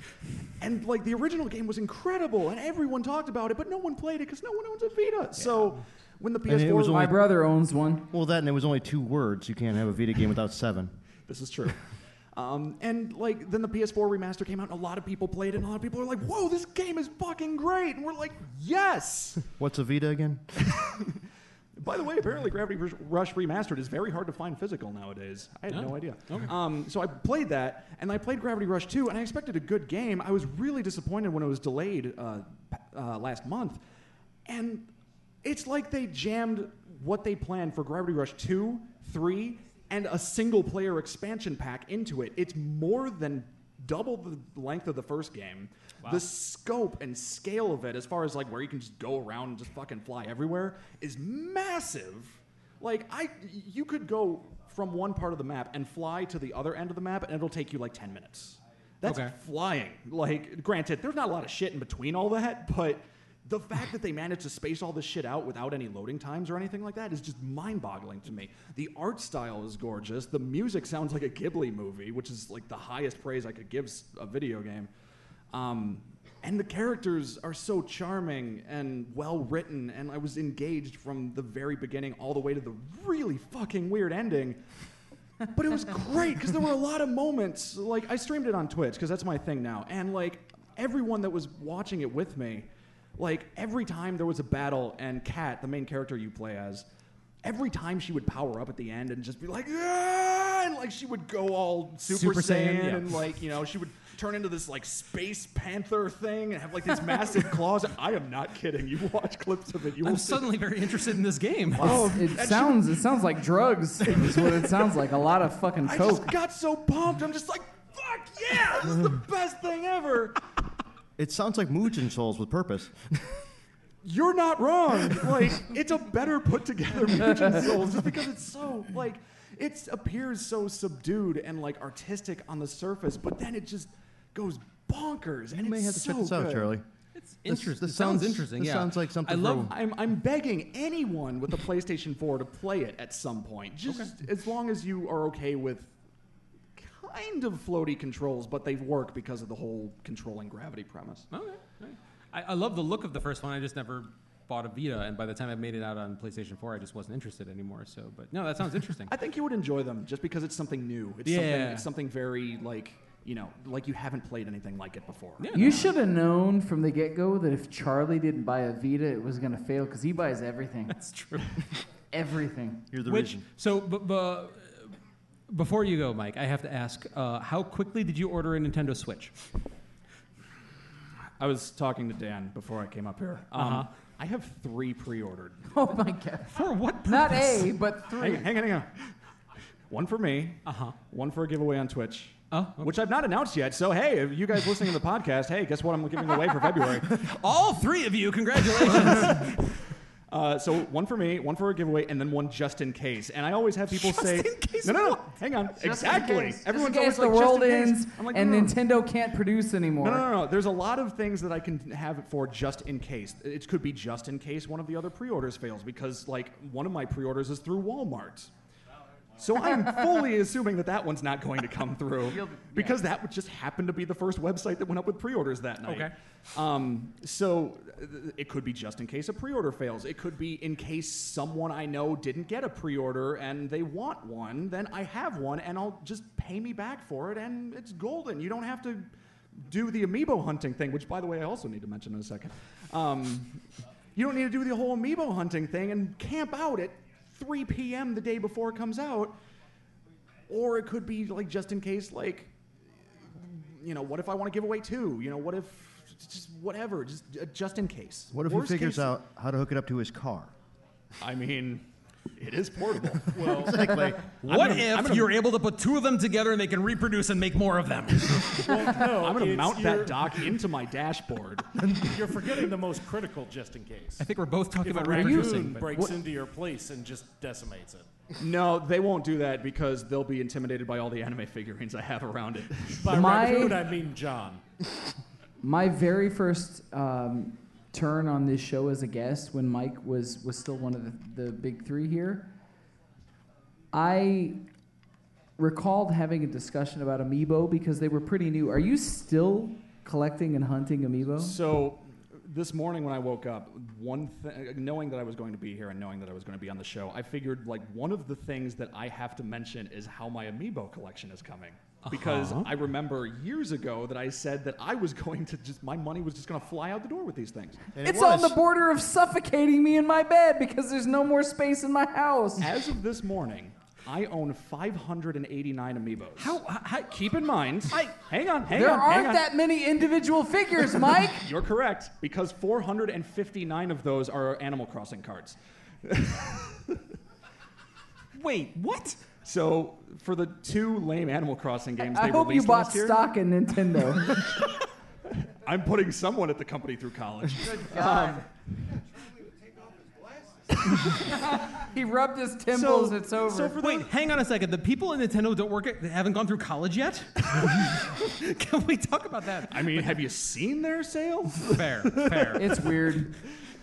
And like the original game was incredible, and everyone talked about it, but no one played it because no one owns a Vita. So when the it PS4 was My brother owns one. Well, that and it was only two words. You can't have a Vita game without seven. This is true. Um, and like then the PS4 remaster came out, and a lot of people played, it, and a lot of people are like, "Whoa, this game is fucking great!" And we're like, "Yes." What's a Vita again? By the way, apparently Gravity Rush- Rush Remastered is very hard to find physical nowadays. I had no idea. Um, so I played that, and I played Gravity Rush 2, and I expected a good game. I was really disappointed when it was delayed uh, p- uh, last month. And it's like they jammed what they planned for Gravity Rush 2, 3, and a single player expansion pack into it. It's more than double the length of the first game. The scope and scale of it, as far as like where you can just go around and just fucking fly everywhere, is massive. Like I, you could go from one part of the map and fly to the other end of the map, and it'll take you like ten minutes. That's Okay. flying. Like, granted, there's not a lot of shit in between all that, but the fact that they managed to space all this shit out without any loading times or anything like that is just mind boggling to me. The art style is gorgeous. The music sounds like a Ghibli movie, which is like the highest praise I could give s- a video game. Um, and the characters are so charming and well written, and I was engaged from the very beginning all the way to the really fucking weird ending but it was great because there were a lot of moments. Like I streamed it on Twitch because that's my thing now, and like everyone that was watching it with me, like every time there was a battle, and Kat, the main character you play as, every time she would power up at the end and just be like, yeah, and like she would go all Super, Super Saiyan, Saiyan, yeah. and like you know she would turn into this like space panther thing and have like these massive claws. I am not kidding. You watch clips of it, you will I'm see. suddenly very interested in this game. Oh, it sounds it sounds like drugs. is what it sounds like. A lot of fucking I coke. just got so pumped. I'm just like, fuck yeah, this is the best thing ever. It sounds like Mugen Souls with purpose. You're not wrong. Like, it's a better put together Mugen Souls just because it's so like it appears so subdued and like artistic on the surface, but then it just goes bonkers. You and may it's have to check so this out, good. Charlie. It's This- interest- this it sounds, sounds- interesting. this yeah, sounds like something I love. for- I'm, I'm begging anyone with a PlayStation 4 to play it at some point. Just as long as you are okay with kind of floaty controls, but they work because of the whole controlling gravity premise. Okay. okay. I, I love the look of the first one. I just never bought a Vita, and by the time I made it out on PlayStation 4, I just wasn't interested anymore. So, but no, that sounds interesting. I think you would enjoy them just because it's something new. It's Yeah. something it's something very like you know, like you haven't played anything like it before. You should have known from the get go that if Charlie didn't buy a Vita, it was going to fail because he buys everything. That's true. everything. You're Which so, but, but before you go, Mike, I have to ask: uh, How quickly did you order a Nintendo Switch? I was talking to Dan before I came up here. Um, Uh-huh. I have three pre-ordered. Oh my god. For what Not purpose? A, but Hang, three. hang on, hang on. One for me. Uh huh. One for a giveaway on Twitch. Oh, okay. Which I've not announced yet. So hey, if you guys listening to the podcast, hey, guess what? I'm giving away for February. All three of you, congratulations! Uh, so one for me, one for a giveaway, and then one just in case. And I always have people say, "No, no, no, hang on, Just in exactly." case. Everyone's just in always case the like, world just in case." ends I'm like, and no, no, no. Nintendo can't produce anymore. No, no, no, no. There's a lot of things that I can have it for just in case. It could be just in case one of the other pre-orders fails because, like, one of my pre-orders is through Walmart. So I'm fully assuming that that one's not going to come through because that would just happen to be the first website that went up with pre-orders that night. Okay. Um, so uh, it could be just in case a pre-order fails. It could be in case someone I know didn't get a pre-order and they want one, then I have one and I'll just pay me back for it and it's golden. You don't have to do the amiibo hunting thing, which by the way I also need to mention in a second. Um, you don't need to do the whole amiibo hunting thing and camp out at 3 p.m. the day before it comes out. Or it could be like just in case, like, you know, what if I want to give away two? You know, what if just whatever, just uh, just in case. What if Worst he figures case- out how to hook it up to his car? I mean, it is portable. Well, Exactly. what gonna- if I'm gonna- you're able to put two of them together and they can reproduce and make more of them? no, I'm going to it's- mount you're- that dock into my dashboard. You're forgetting the most critical, just in case. I think we're both talking If a about raccoon reproducing. but- breaks into your place and just decimates it. no, they won't do that because they'll be intimidated by all the anime figurines I have around it. By My- raccoon, I mean John. My very first um, turn on this show as a guest when Mike was was still one of the, the big three here, I recalled having a discussion about amiibo because they were pretty new. Are you still collecting and hunting amiibo? So this morning when I woke up, one th- knowing that I was going to be here and knowing that I was going to be on the show, I figured like one of the things that I have to mention is how my amiibo collection is coming. Because I remember years ago that I said that I was going to just my money was just going to fly out the door with these things. And it It's on was. the border of suffocating me in my bed because there's no more space in my house. As of this morning, I own 589 amiibos. How- how- Keep in mind. hang on, hang There on, hang aren't on. that many individual figures, Mike. You're correct because 459 of those are Animal Crossing cards. wait, what? So for the two lame Animal Crossing games I they hope you released bought last year, stock in Nintendo. I'm putting someone at the company through college. he rubbed his temples. it's over. So for Wait, the, hang on a second. The people in Nintendo don't work. At, they haven't gone through college yet. Can we talk about that? I mean, have you seen their sales? Fair, fair. it's weird.